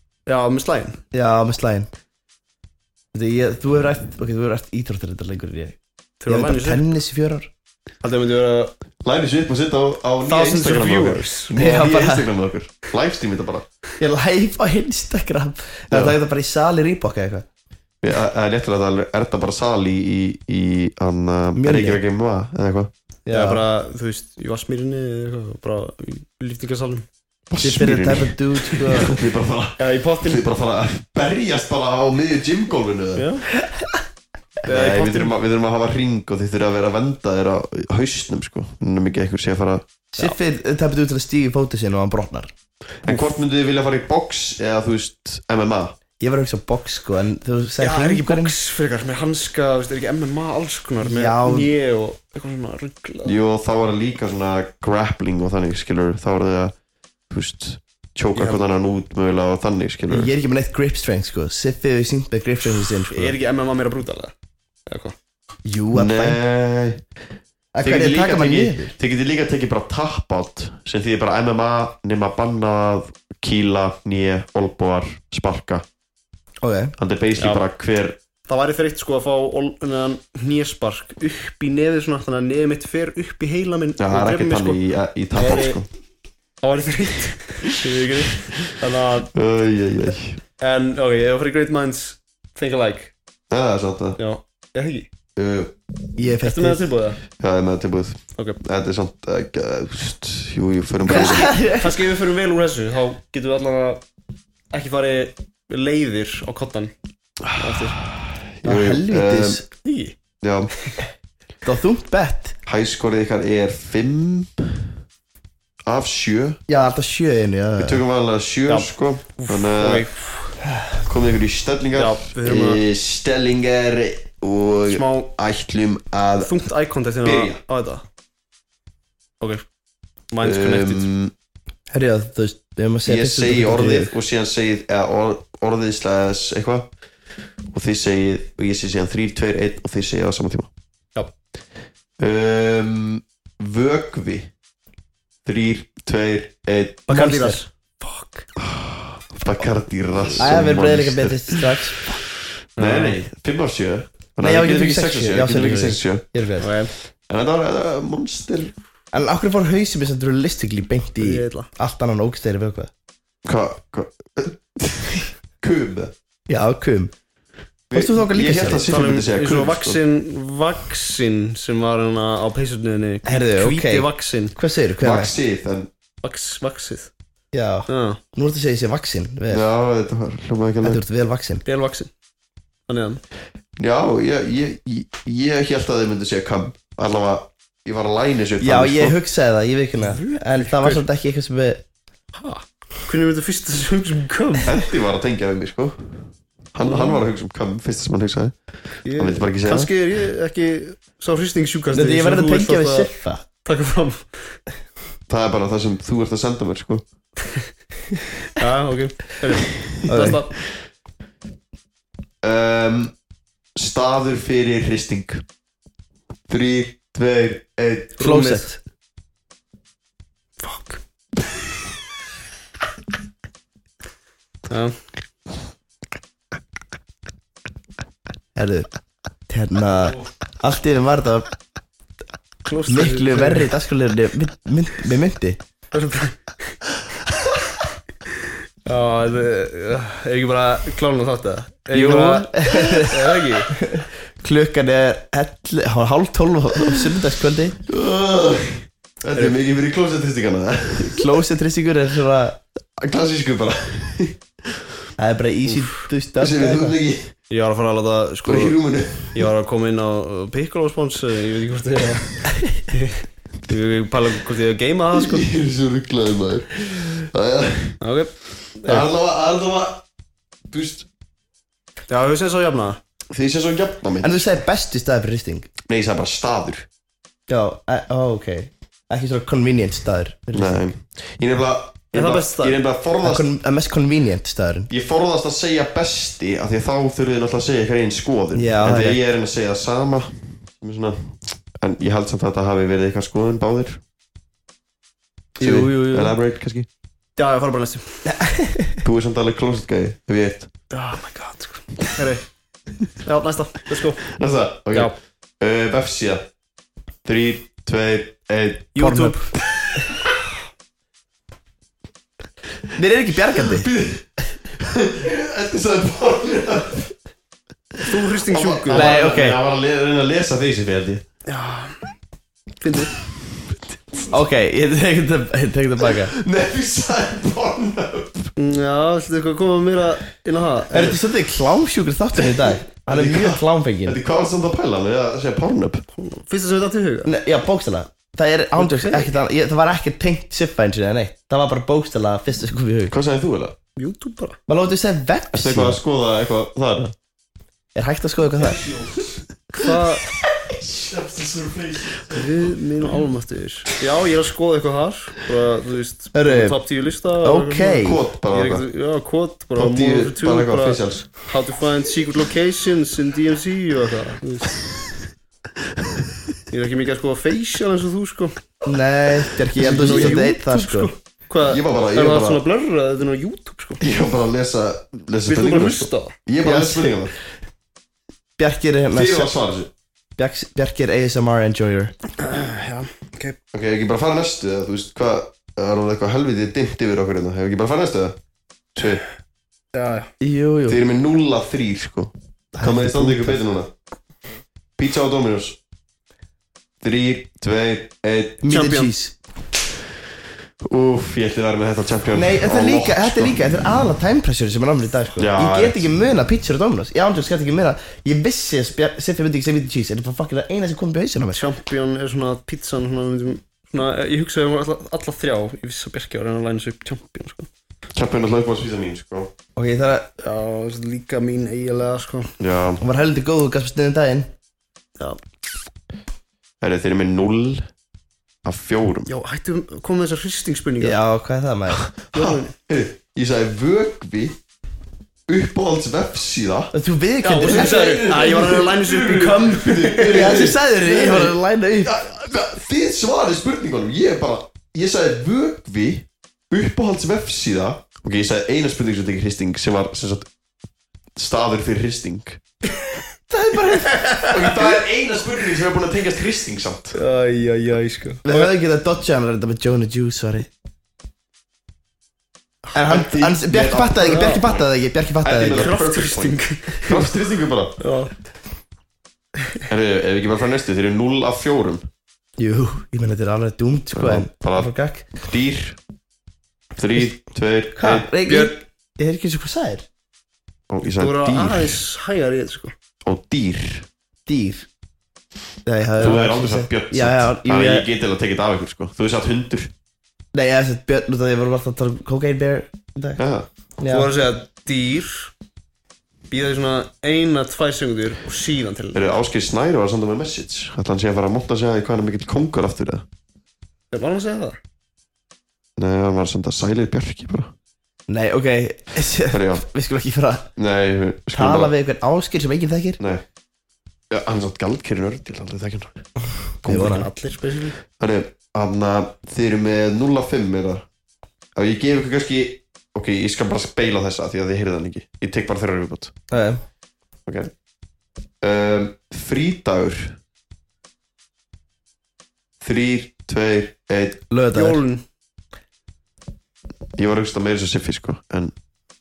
já, með slæðin Já, með slægin Þú ég- þú hefur rætt Ok, þú hefur rætt íþróttir þetta lengur en ég Ég þurfa hef að bara vænja sér tennis í fjör ár alltaf myndi vera læni sér upp og sitta á, á nýja thousands of Instagram okkar viewers Já, nýja bara- Instagram okkar livestream þetta bara Ég er live á Instagram Það er þetta bara í sali rýbokka eitthvað Ég- það er léttilega að það er þetta bara sal í í, í hann uh, Mjölnir. Reykjavík MVA eða eitthvað Já, bara, þú veist, í Vassmýrinni eða eitthvað, bara í lýftingasalum Þið fyrir að tæpa dude sko Þið bara fara Já, í pottinu Þið bara fara að berjast bara á miðju gymgólfinu eða? Já Nei, í við pottinum þurfum, að, við þurfum að hafa ring og þið þurfum að vera að venda þér á hausnum sko Nefnum ekki eitthvað sé að fara Siffi tæpa dude til að stíga í fótið sinn og hann brotnar En hvort myndu þið vilja fara í box eða þú veist MMA Ég var að hugsa á box sko En þú Já, sagði það er ekki hringurinn- box frekar, með hanska, þú veist, er ekki MMA alls konar með Já. nýi og eitthvað svona ruggla Jú, þá var það líka svona grappling og þannig skilur Þá var það að, þú veist, tjóka Já. hvort annan út mögulega og þannig skilur Ég er ekki með neitt grip strength sko Siffi hefur sínt með grip strength sinn sko Er ekki MMA meira brútalega? Eða hvað? Jú, að bæn Nei, Að þið hverju getið taka líka, tekið- maður niður þið getið líka tekið bara tap out sem því bara MMA nema bannað, kýla, nýja, olbúar, sparka Ok Þannig er basically Já. bara hver Það væri þreytt sko að fá nýjarspark upp í nefið svona þannig að nefið mitt fer upp í heila minn Já, það er ekki sko. þannig í, í tapar Nei. sko Það væri þreytt Ég veit ekki. Þannig að, Æj, æj, æj en ok, ef það fyrir Great Minds Think alike, Það er samt að já, er það ekki? Jú, Ég fekk Ertu með það tilbúið það? Það er með tilbúið Ok. Þetta er samt ekki að- þú veist, Jú, jú, förum bara yfir. Kannski ef við fyrir vel úr þessu þá getum við allan að ekki farið leiðir á kottan eftir. Það Jú, var jú, helvitis Í, um, Já, Það var þungt bett hæskorið ykkar er 5 af 7 Já, alltaf sjöinu, já Við tökum alveg 7 Já. sko Þannig að ok, komið ykkur í stellingar Já, við þurfum að- Í Stellingar og smá ætlum að þungt ækontakt hérna Eh, Byrja. á þetta Ok, minds connected um, Herri, já, þú veist, við erum að segja Ég fyrst- segi orðið og síðan segið eða orð, orðið slæðis eitthvað og þið segið og ég segi síðan 3, 2, 1 og þið segið á sama tíma Já. um, Vögvi 3, 2, 1 Bacardi Monster. Ras. Bacardi Rass Æ, við erum og breiðir ekki Monster. betri strax Nei, nei, 5 af 7 Nei, já, ég við getum fekk ekki sex 6 af sjö. 7 Ég Já, getum sorry, ekki sorry. 6 af 7 Ég er fyrir Ok, En þetta var- þetta var monster En okkur fór hausið mér sem þú eru listigli beint í ég eitthvað Allt annan ógstæri við eitthvað Hvað, hvað Kum Já, kum Varst þú þangað líka Ég held sér? að um Siffi myndi segja Svo kum sko. vaksin, vaksin sem var hérna á peysurniðinni Herðu, ok Hvíti vaksin, Hvað segir, hvað er það? Vaxið, en vaks, vaksið Já, Já, nú ertu að segja sér vaksin Vel, Já, þetta var hljómaði ekki alveg þetta ertu vel vaksin vel vaksin Þannig að, Já, ég, ég, ég, ég held að þið myndu segja kam Allavega, ég var að læna þessu Já, ég sko. hugsaði það, ég veit ekki hana En það var svolítið ekki eitthvað sem við ha, hvernig er þetta fyrsta sem sem kom? Eddi var að tengja við mig, sko Hann, hann var að hugsa um kam, fyrsta sem hann hugsaði Hann vildi bara ekki segja Kanski er ég ekki sá hristingssjúkast Þetta ég verði að tengja við Siffa Takka fram það Það er bara það sem þú ert að senda mér, sko Já, ok Herri, Ok. Næsta um, Staður fyrir hristing 3, 2, 1 Closet Fuck Já, Herðu Hérna Allt í þeim var þetta klóstur Miklu verri dagskulegurni Mér myndi Já, þetta er er ekki bara klána þátt að Er Jú. ekki bara- Er það ekki? Klukkan er elli, Hálf tólf á sunnudagskvöldi Þetta er mikið fyrir klósetristingana Closet rissingur er svona Klassísku bara Það er bara easy to stuff sem við höfum ekki Ég var að fara að láta sko bara í rúminu Ég var að koma inn á uh, Piccolo spons uh, Ég veit ekki hvort ég Ég veit ekki pæla hvort ég hef geimað það sko Ég er svo rugglaður maður Það er- Ok það er allavega það er allavega Þú veist Já, við séum svo jafna Þið sé svo jafna minn En þú segir bestu staði fyrir risting Nei, það er bara staður Já, e- ó, ok Ekki svona convenient staður fyrir hristing. Nei Ég er nefnilega Ég Er er það nefnilega- best staður? ég er nefnilega Það er forðast kon- að mest convenient staðurinn Ég forðast að segja besti af Því að þá þurfið þið náttúrulega að segja ykkur einn skoðun Já, En það því er að ég er enn að segja það sama sem er svona, En ég held samt að þetta hafi verið eitthvað skoðun báðir Jú, jú, jú. Elaborate kannski Já, ég fara bara næstu Þú er samt alveg closet gæði Ef ég eitt Oh my god sko Herri Já, næsta, let's go Næsta Ok Já. uh, Vefsíða 3, 2, 1 YouTube Mér er ekki bjargandi Þetta sagði Pornhub Þú hristing sjúku Nei, ok. Það var að le- reyna að lesa því sem ég held ég Fyndi Ok, ég tek þetta- ég tek þetta baka Nei, þú sagði Pornhub Mm, Já, ætlaðu eitthvað að koma meira inn á það Er þetta svolítið klámsjúkur þáttur í dag? Hann er mjög klámfengin Þetta er hvað var samt að pæla með að segja Pornhub Fyrsta sem við dættum í huga Nei, Já, bókstæla Það er ándjóks ekkert annað ég- Það var ekki tengt siffa eins og neitt Það var bara bókstæla fyrsta sko við hug Hvað sagði þú eða? YouTube bara Maður lótið segja Erstu eitthvað að vefsíð skoða eitthvað þar? Er hægt að skoða eitthvað það? Hvað Chapter Surface við mínum álmættur Já, ég er að skoða eitthvað þar Bara, þú veist Herri. Top 10 lista Ok Kót bara Ég er eitthvað ekkert- Já, kvot Bara Top 10, Modern Warfare 2, bara eitthvað officials How to find secret locations in DMC og það þú veist. Ég er ekki mikið að skoða facial eins og þú sko Nei, þetta er ekki Ég heldur Nú, svo þetta YouTube, eitt það sko Hvað, Ég var bara- ég er var það bara- svona blörra, þetta er nú á YouTube sko Ég var bara að lesa Lesa Vilt þú bara spurningarnar, hlusta á það? sko. Ég er bara að lesa spurningarna Bjarki er hérna Fyrir að svara þessu Bjark- Bjarki er ASMR enjoyer Ok, hefur ekki bara að fara næstu eða þú veist hvað Það er alveg eitthvað helviti dimmt yfir okkur hérna Hefur ekki bara að fara næstu eða? Tvö Já, já Jú, jú Þið eru með 0-3 sko Hvað með þið standa ykkur betur núna? Pizza og Dominos 3, 2, 1 Meat and Champion. cheese Úf, ég ætti að vera með þetta á champion Nei, þetta á er líka, lock, þetta er sko. líka, þetta er aðalega time pressure sem er námið í dag sko Já, Ég get rétt. ekki muna pizza og Dominos Ég ándjóks get ekki muna Ég vissi að Spjar- Siffi myndi ekki segja meat and cheese En þetta var fucking það eina sem kom upp í hausinn á mér sko. Champion er svona pizzan svona, myndum, svona, Ég hugsaði um alla, alla þrjá Ég vissi að Bjarki var að reyna að læna sig upp Champion sko Champion er hlaupbólspísa mín, sko Ok, það er að Já, þetta er líka mín eiginlega sko Já, Hún var heldur góð og gafst mig sniðum daginn herri, þeir eru með 0 af 4 Já, hættum, komum með þessar hristingspurningar Já, hvað er það maður? Heyrðu, ég sagði vögvi uppáhalds vefsíða Þú og viðkendir sem sagði, að ég var að reyna að læna sig upp í kom Já, þessi sagður Ég var að læna upp Þið svarið spurningunum, ég er bara Ég sagði vögvi uppáhalds vefsíða Ok, ég sagði eina spurning sem tekið hristing sem var sem sagt staður fyrir hristing Það er bara Ok, það er eina spurning sem er búin að tengjast hristing samt Æjæjæj sko Við höfum ekki það dodja hann Þetta með Jonah Jew, sorry En hann, Ætti- hann, Bjarki fattaði ekki, Bjarki fattaði ekki, Bjarki fattaði Ætti- ekki Krafthristing Krafthristingu bara Já Herru, ef við ekki bara frá næstu, þeir eru 0 af 4 Jú, ég meina þetta er alveg dúmt, sko, en Bara Það var gagg dýr 3, 2, 1 Hvað? Ég Björn. ég er ekki eins og hvað það er og ég Þú sagði voru dýr aðeins hægar í þetta sko og dýr Dýr Nei, það Þú hefur aldrei sagt björn Já, já, jú, Þannig að ég- ég geti alveg að tekið þetta af ykkur sko Þú hefur sagt hundur Nei, ég hef sagt björn út af því að ég voru alltaf að tala um cocaine bear í dag. ja. Þú Já, voru að segja dýr Býða því svona eina, tvær segundur og síðan til Þeir eru Áskei Snæri var að senda með message Ætla hann sé að fara að monta sig að því hvað hann er mikill kongur aftur eða Var hann að segja það? Nei, hann var að senda sælir björki bara Nei, ok, við Herri, já. skulum ekki fara að Nei, við skulum tala bara- við einhvern áskil sem enginn þekkir Nei Já, hann er satt galdkeri nörd, ég ætla aldrei að þekkja hann Við vorum allir spesifík Þannig, hann að þið eru með 0.5 er það Ef ég gef ykkur kannski Ok, ég skal bara speila þessa því að þið heyrið hann ekki Ég tek bara þeirra viðbútt Ok, Ok um, Frídagur 3, 2, 1 lögðar Jólun Ég var aukst að meira svo siffi sko En,